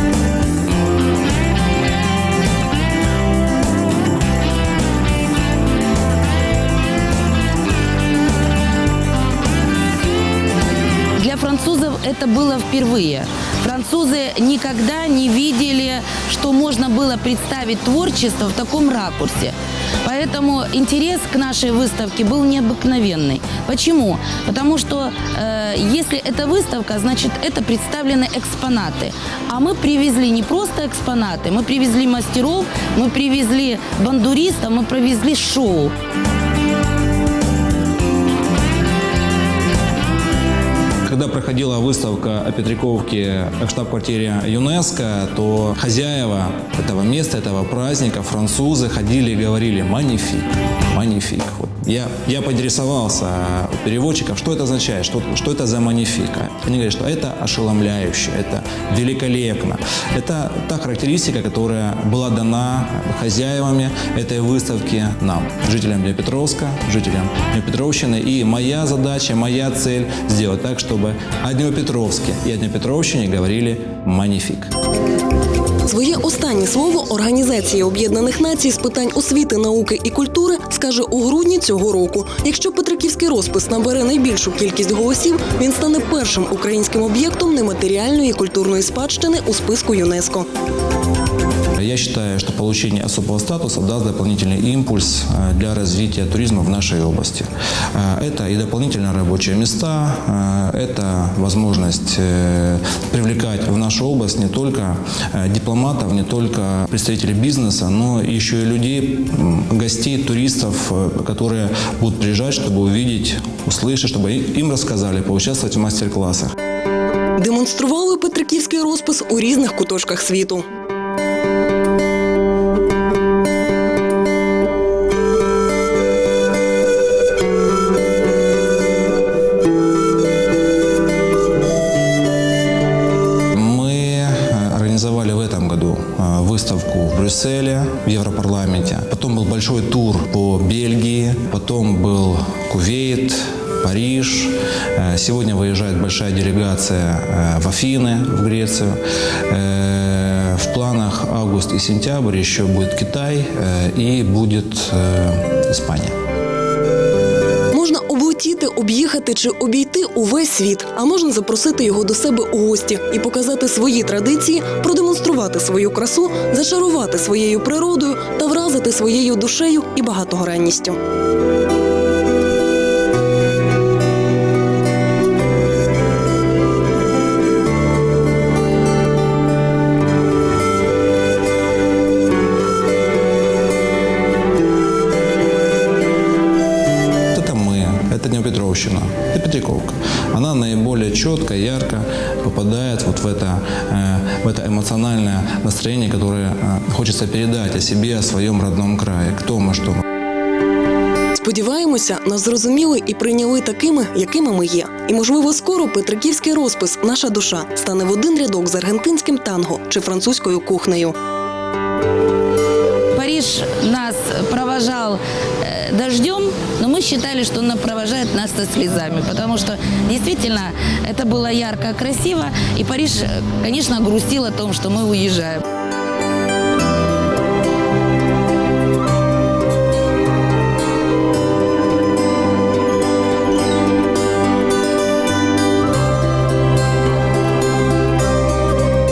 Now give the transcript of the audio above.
Французов это было впервые. Французы никогда не видели, что можно было представить творчество в таком ракурсе. Поэтому интерес к нашей выставке был необыкновенный. Почему? Потому что э, если это выставка, значит это представлены экспонаты. А мы привезли не просто экспонаты, мы привезли мастеров, мы привезли бандуристов, мы привезли шоу. Когда проходила выставка о Петриковке в штаб-квартире ЮНЕСКО, то хозяева этого места, этого праздника, французы ходили и говорили «манифик», «манифик». Вот я, я поинтересовался у переводчиков, что это означает, что, что это за манифика. Они говорят, что это ошеломляюще, это великолепно. Это та характеристика, которая была дана хозяевами этой выставки нам, жителям Днепропетровска, жителям Днепропетровщины. И моя задача, моя цель сделать так, чтобы о Днепропетровске и о Днепропетровщине говорили «манифик». Своє останнє слово Організація Об'єднаних Націй з питань освіти, науки і культури скаже у грудні цього року. Якщо Петриківський розпис набере найбільшу кількість голосів, він стане першим українським об'єктом нематеріальної культурної спадщини у списку ЮНЕСКО. Э, я считаю, что получение особого статуса даст дополнительный импульс э, для развития туризма в нашей области. Э, это и дополнительные рабочие места, это возможность привлекать в нашу область не только дипломатов, не только представителей бизнеса, но еще и людей, гостей, туристов, которые будут приезжать, чтобы увидеть, услышать, чтобы им рассказали, поучаствовать в мастер-классах. Демонстрували Петриківський розпис у різних куточках світу. выставку в Брюсселе, в Европарламенте. Потом был большой тур по Бельгии, потом был Кувейт, Париж. Э, сегодня выезжает большая делегация э, в Афины, в Грецию. Э, в планах август и сентябрь еще будет Китай и будет Испания. Об'їхати чи обійти увесь світ, а можна запросити його до себе у гості і показати свої традиції, продемонструвати свою красу, зачарувати своєю природою та вразити своєю душею і багатогранністю. опущена. Это пятиковка. Она наиболее четко, ярко попадает вот в это, э, в это эмоциональное настроение, которое э, хочется передать о себе, о своем родном крае, кто мы, что мы. Сподіваємося, нас зрозуміли і прийняли такими, якими ми є. І можливо, скоро Петриківський розпис Наша душа стане в один рядок з аргентинським танго чи французькою кухнею. Париж нас проважав э, дождем мы считали, что она провожает нас со слезами, потому что действительно это было ярко, красиво, и Париж, э, конечно, грустил о том, что мы уезжаем.